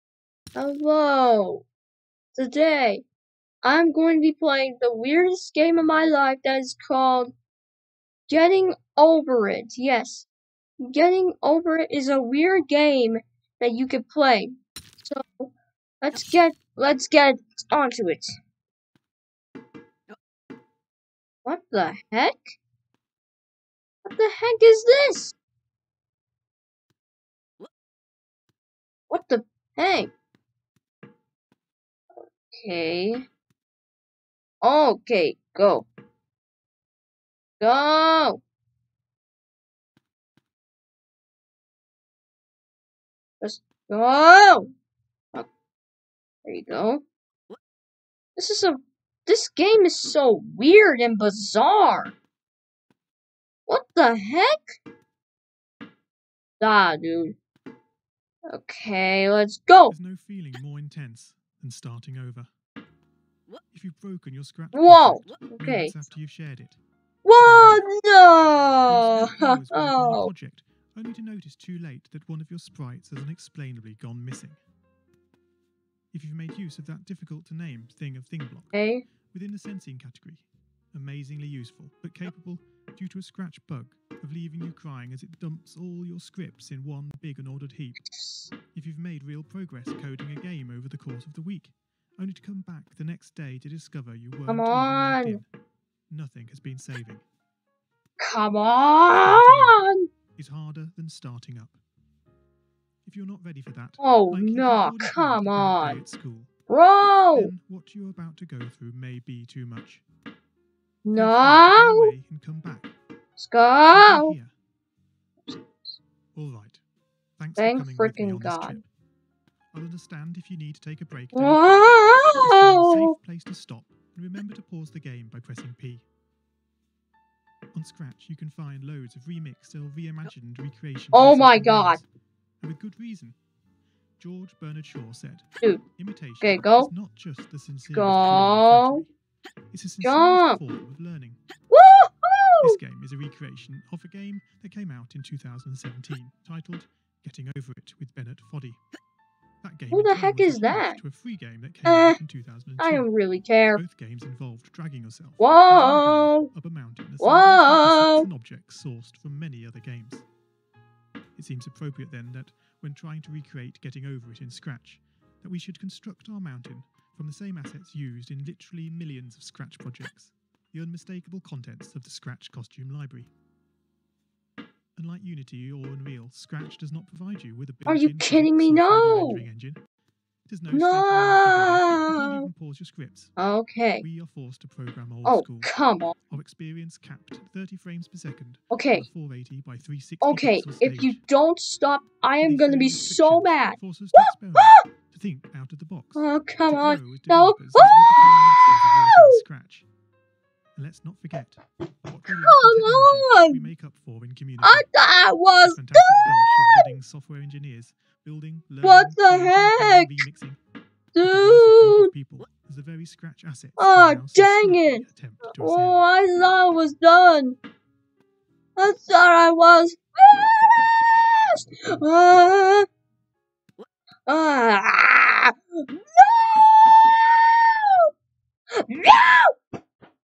Hello. Today, I'm going to be playing the weirdest game of my life that is called Getting Over It. Yes, Getting Over It is a weird game that you can play. So, let's get let's get onto it. What the heck? What the heck is this? What the heck? Okay. Okay, go. Go! Let's go! Oh, there you go. This is a this game is so weird and bizarre. What the heck? Ah, dude. Okay, let's go. There's no feeling more intense than starting over. If you've broken your scratch Whoa. project, Okay. after you've shared it. Whoa, no! spent hours working on a Oh, project, only to notice too late that one of your sprites has unexplainably gone missing. If you've made use of that difficult to name thing of thing block okay. within the sensing category, amazingly useful, but capable, due to a scratch bug, of leaving you crying as it dumps all your scripts in one big unordered heap. If you've made real progress coding a game over the course of the week, only to come back the next day to discover you weren't Come even on. in, nothing has been saving. Come on! Is harder than starting up. If you're not ready for that, Oh like no, come a bad day on. At school, Bro! then what you're about to go through may be too much. No! and come back. Let's go! All right. Thanks Thank for coming with me frickin' on this God. I'll understand if you need to take a break. Find a safe place to stop and remember to pause the game by pressing P. On Scratch, you can find loads of remixed or reimagined recreations. Oh my God. with good reason. George Bernard Shaw said, Dude. Imitation Okay, go. is not just the sincerest Go. Form of flattery, It's a Jump. form of learning. Woohoo! This game is a recreation of a game that came out in 2017, titled Getting Over It with Bennett Foddy. That game Who the heck is that? To a free game that came Eh, out in 2002. I don't really care. Both games involved dragging yourself Whoa! up a mountain Whoa! and objects sourced from many other games. It seems appropriate then that when trying to recreate Getting Over It in Scratch, that we should construct our mountain from the same assets used in literally millions of Scratch projects, the unmistakable contents of the Scratch costume library. Unlike Unity or Unreal, Scratch does not provide you with a Are you kidding me? physics or 3D No! rendering engine. There's no. You No! even pause your scripts. Okay. We are forced to program old Oh, school. come on. Our experience capped at 30 frames per second. Okay. 480 by 360 Okay, if you don't stop, I am gonna be so mad. Force us to experiment, to think out of the box. Oh, come on. No. developers as we become masters of all things Scratch. And let's not forget what Come technology, we on. make up for in community. I thought I was bunch software engineers, building, learning, What the heck? remixing. A diverse group dude. people is a very Scratch asset. Oh, dang it. Oh. I thought I was done. I thought I was finished. Uh, ah, no!